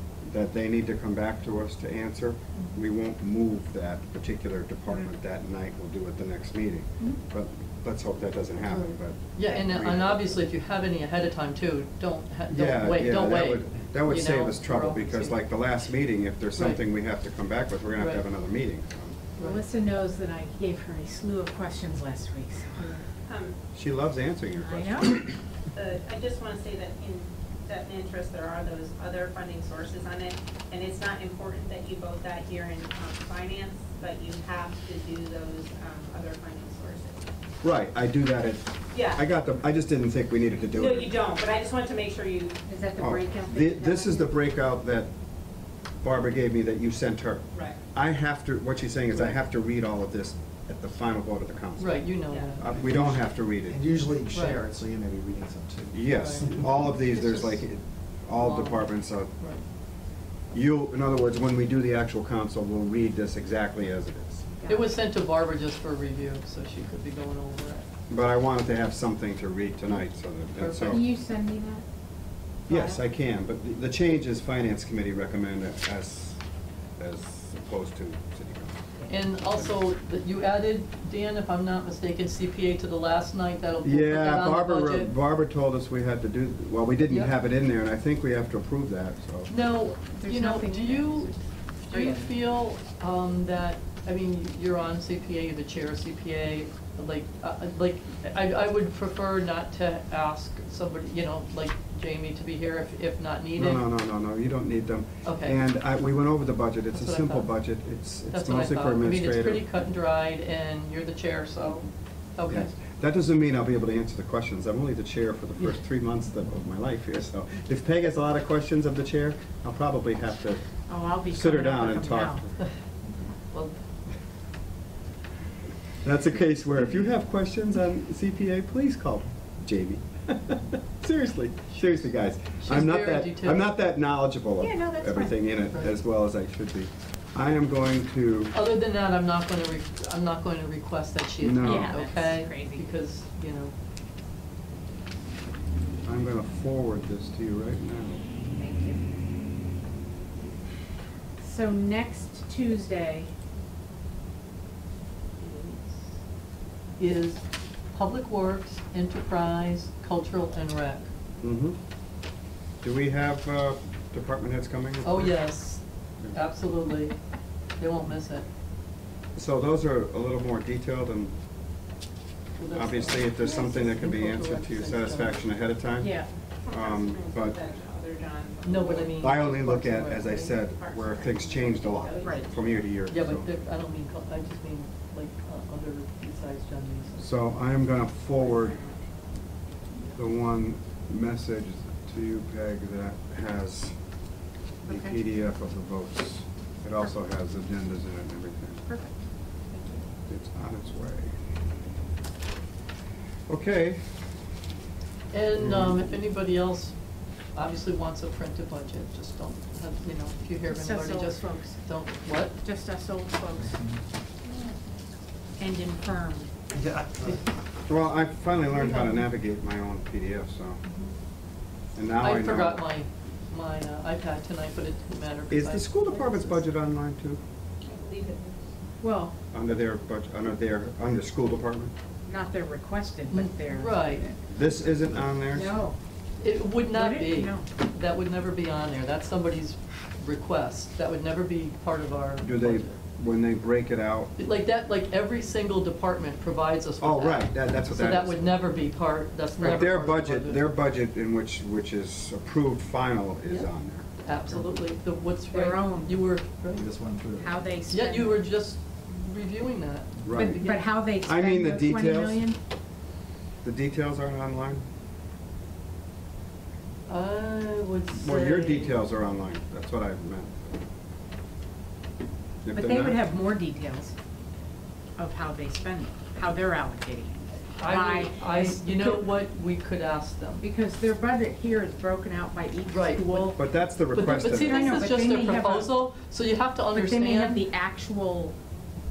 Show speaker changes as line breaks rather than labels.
that they need to come back to us to answer, we won't move that particular
Mm-hmm.
department that night, we'll do it the next meeting.
Mhm.
But let's hope that doesn't happen, but.
Yeah, and, uh, and obviously, if you have any ahead of time too, don't, ha-
Yeah,
don't wait,
yeah,
don't
that
wait.
would- That would
you
save
know,
us trouble,
or-
because like the last meeting, if there's
Right.
something we have to come back with, we're gonna have to have
Right.
another meeting.
Melissa knows that I gave her a slew of questions last week, so.
Um,
She loves answering your
I
questions.
know.
the- I just want to say that in debt and interest, there are those other funding sources on it. And it's not important that you vote that here in um, finance, but you have to do those um, other funding sources.
Right, I do that at,
Yeah.
I got the, I just didn't think we needed to do
No,
it.
you don't, but I just wanted to make sure you,
Is that the
Oh,
breakout?
thi- This is the breakout that Barbara gave me that you sent her.
right.
I have to, what she's saying is I have to read all of this at the final vote of the council.
Right, you know
Yeah.
Uh,
that.
We don't have to read
And
it.
usually you share it, so you may be reading some too.
Yes,
Right.
all of these, there's like, all
Long.
departments are,
Right.
you, in other words, when we do the actual council, we'll read this exactly as it is.
It was sent to Barbara just for review, so she could be going over it.
But I wanted to have something to read tonight, so that, and
Can
so,
you send me that?
yes, I can, but the- the change is finance committee recommended as, as opposed to city council.
And also, that you added, Dan, if I'm not mistaken, CPA to the last night, that'll put that
Yeah,
on the
Barbara,
budget.
Barbara told us we had to do, well, we didn't
Yep.
have it in there, and I think we have to approve that, so.
No,
There's
you know,
nothing
do
in it.
you, do you
Right.
feel um, that, I mean, you're on CPA, you're the chair of CPA, like, uh, like, I, I would prefer not to ask somebody, you know, like Jamie to be here if, if not
No,
needed.
no, no, no, no, you don't need them.
Okay.
And I, we went over the budget, it's a
That's what I
simple
thought.
budget, it's, it's
That's what I
mostly
thought.
for
I mean, it's
administrative.
pretty cut and dried, and you're the chair, so, okay.
Yes. That doesn't mean I'll be able to answer the questions, I'm only the chair for the first three months of of my life here, so. If Peg has a lot of questions of the chair, I'll probably have to,
Oh, I'll be
Sit her
coming up
down
with
and
them
talk.
now.
Well,
that's a case where if you have questions on CPA, please call Jamie. Seriously, seriously, guys.
She's
I'm not
very
that,
detailed.
I'm not that knowledgeable
Yeah, no,
of
that's
everything in it
Right.
as well as I should be. I am going to,
Other than that, I'm not going to, I'm not going to request that she
No.
attend,
Yeah,
okay?
that's crazy.
Because, you know,
I'm gonna forward this to you right now.
Thank you. So next Tuesday,
is, is Public Works, Enterprise, Cultural, and Rec.
Mm-hmm. Do we have, uh, department heads coming?
Oh, yes, absolutely. They won't miss it.
So those are a little more detailed and
Well, that's-
obviously if there's something that can be answered to your satisfaction ahead of time.
yeah,
Um, but-
That other John.
No, but I mean.
I only look at, as I said, where things changed a lot
Right.
from year to year.
Yeah, but
so.
there- uh, I don't mean, cul- I just mean like uh, other besides John Mason.
So I am gonna forward the one message to you, Peg, that has the
Okay.
PDF of the votes. It also has agendas in it and everything.
perfect.
It's on its way. Okay, mm-hmm.
And um, if anybody else obviously wants a printed budget, just don't, have- you know, if you hear of
Just
anybody,
old
just
folks.
don't, what?
Just us old folks and infirm.
Yeah.
well, I finally learned how to navigate my own PDF, so, and now I know.
I forgot my, my uh, iPad tonight, but it didn't matter. 'cause
Is
I-
the school department's budget online too?
Well,
Under their budget, under their, under school department?
not they're requested, but they're.
Mm. Right.
This isn't on theirs?
No.
It would not
Would it?
be.
No.
That would never be on there. That's somebody's request. That would never be part of our.
Do they,
budget.
when they break it out?
Like that, like every single department provides us with that.
Oh, right, that, that's what
So
that is.
that would never be part, that's never
But
part of
their
our
budget, their budget in which, which is approved final is
Yeah.
on there.
Absolutely, the, what's right.
Their own.
You were, right.
We just went through.
How they spend.
Yeah, you were just reviewing that.
But,
Right.
but how they
I mean
spend
the
the twenty
details.
million?
The details aren't online?
I would say.
Well, your details are online, that's what I meant. If
But
they're
they would
not-
have more details of how they spend it, how they're allocating it.
I,
Why-
would- I, you know what, we could ask them.
Because their budget here is broken out by each
Right,
school.
But that's the
But-
request.
But
of
see,
it.
I know,
this is
but
just
they
a
may have a-
proposal, so you have to
But then they have
understand,
the actual